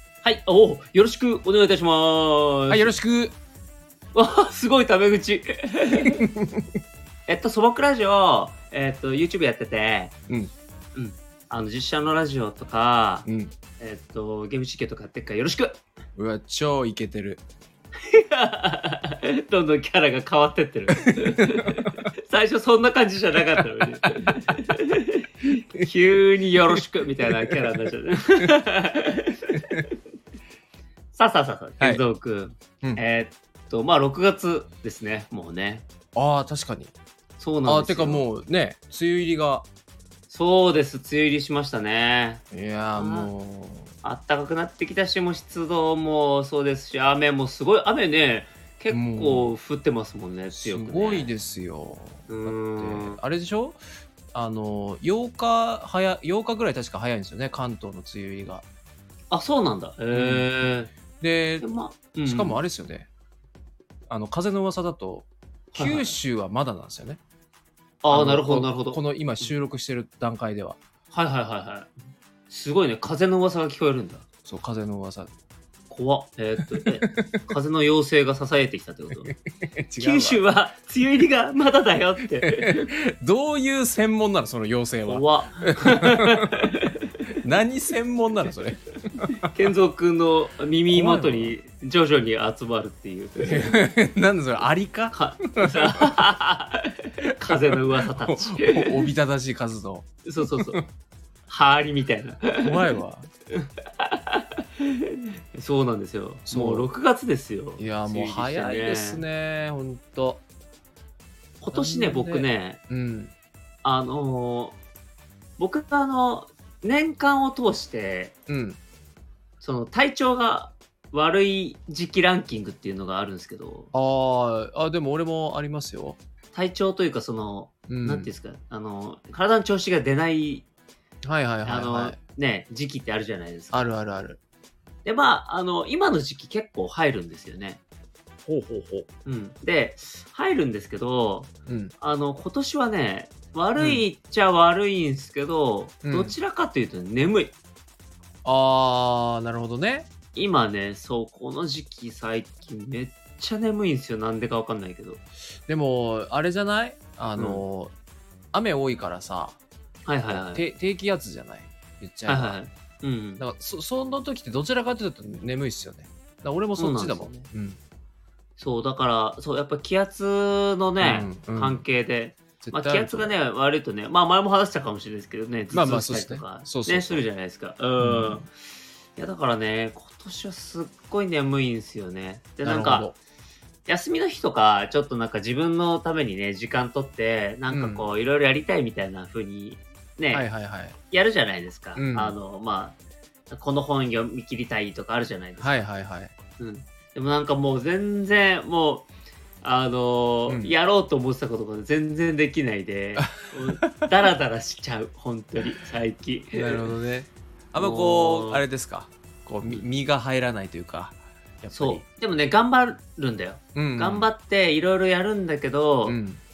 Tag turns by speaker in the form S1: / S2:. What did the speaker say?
S1: はい、おうよろしくお願いいたします。
S2: はい、よろしく。
S1: わあ、すごいタメ口。 えっと、素朴ラジオ、えっと、YouTube やってて、
S2: うん。
S1: うん。あの、実写のラジオとか、
S2: うん。
S1: えっと、ゲーム実況とかやってっからよろしく
S2: うわ、超イケてる。
S1: どんどんキャラが変わってってる。 最初そんな感じじゃなかったのに。急によろしくみたいなキャラになっちゃう。 さあさあさあさあ、
S2: はい
S1: 健三君。
S2: うん
S1: えーっと、まあ6月ですね、もうね。
S2: ああ、確かに。
S1: そう
S2: あ
S1: な
S2: あ、
S1: んです
S2: て
S1: よ。
S2: かもうね、梅雨入りが。
S1: そうです、梅雨入りしましたね。
S2: いやー、
S1: ー
S2: も
S1: あったかくなってきたし、もう湿度もそうですし、雨もすごい、雨ね、結構降ってますもんね、
S2: う、す
S1: 強く、ね。
S2: ごいですよ。
S1: う
S2: だ
S1: ー
S2: っ
S1: ん
S2: て、あれでしょあの、8日早、8日ぐらい確か早いんですよね、関東の梅雨入りが。
S1: あ、そうなんだ。へえ
S2: で
S1: で、まあうん
S2: しかもあれですよね。あの、風の噂だと、
S1: はいはい
S2: 九州はまだなんですよね。
S1: あ
S2: の
S1: あ、なるほど、
S2: こ
S1: なるほど。
S2: この今収録してる段階では。
S1: はいはいはいはい。すごいね、風の噂が聞こえるんだ。
S2: そう、風の噂。
S1: 怖っ。えーっと、え風の妖精が支えてきたって こと九
S2: 九
S1: 州は梅雨入りがまだだよって。
S2: どういう専門なのその妖精 は。
S1: 怖っ。
S2: 何専門なのそれ。
S1: 健三君の耳元に徐々に集まるって いう。
S2: なんでそれア リか
S1: か風の噂た ち。
S2: おおびただしい活動。
S1: そうそうそう。 ハーリみたいな。
S2: 怖いわ。
S1: そうなんですよ。
S2: そう
S1: もう6月ですよ。
S2: いやもう
S1: 梅雨入りして
S2: 早いです。ね、ほんと。
S1: 今年ね、
S2: なんで
S1: 僕ね、
S2: うん。
S1: あのー僕があの、年間を通して、
S2: うん。
S1: その体調が悪い時期ランキングっていうのがあるんですけど、
S2: あーあ、でも俺もありますよ。
S1: 体調というかその、
S2: うん。
S1: なんていうんですか、あの、体の調子が出ない
S2: はいはいはい、
S1: あの、
S2: はい。
S1: ね、時期ってあるじゃないですか。
S2: あるあるある。
S1: で、まあ、あの、今の時期結構入るんですよね。
S2: ほうほうほう。
S1: うん。で、入るんですけど、
S2: うん。
S1: あの、今年はね、悪いっちゃ悪いんですけど、
S2: うん
S1: どちらかというと眠い。
S2: ああ、なるほどね。
S1: 今ね、そう、この時期最近めっちゃ眠いんですよ。なんでかわかんないけど。
S2: でも、あれじゃないあの、雨多いからさ、
S1: はいはいはい。
S2: て低気圧じゃない言っちゃ
S1: は
S2: え
S1: い
S2: ば。
S1: はいはい。うん
S2: だ。からそその時ってどちらかというと眠いっすよね。だから俺もそっちだもん。
S1: そうなんで
S2: うん
S1: そう、だから、そう、やっぱ気圧のね、
S2: うんうん
S1: 関係で、
S2: 絶
S1: まあ、
S2: 対
S1: 気
S2: る
S1: 圧
S2: と
S1: が
S2: 思う
S1: ね、悪いとね、まあ前も話したかもしれないですけどね、
S2: まあ
S1: 頭
S2: まあ
S1: 痛したりとか、
S2: そうっすねそうそうそう
S1: ね、するじゃないですか。うん。
S2: うん
S1: いや、だからね、今年はすっごい眠いんですよね。で、なん
S2: るほ
S1: か
S2: ど、
S1: 休みの日とか、ちょっとなんか自分のためにね、時間取って、なんかこう、いろいろやりたいみたいな風に、ね、
S2: はいはいはい
S1: やるじゃないですか。
S2: うん
S1: あの、まあ、この本読み切りたいとかあるじゃないですか。
S2: はいはいはい
S1: うん、でもなんかもう全然もうあのー
S2: うん
S1: やろうと思ってたことが全然できないで もうダラダラしちゃう本当に最近
S2: なるほどねあんまこ
S1: もう
S2: うあれですかこうみ身が入らないというかやっぱり
S1: そうでもね頑張るんだよ、
S2: う、ん、
S1: 頑張
S2: っ
S1: っていろいろやるんだけど、
S2: うん、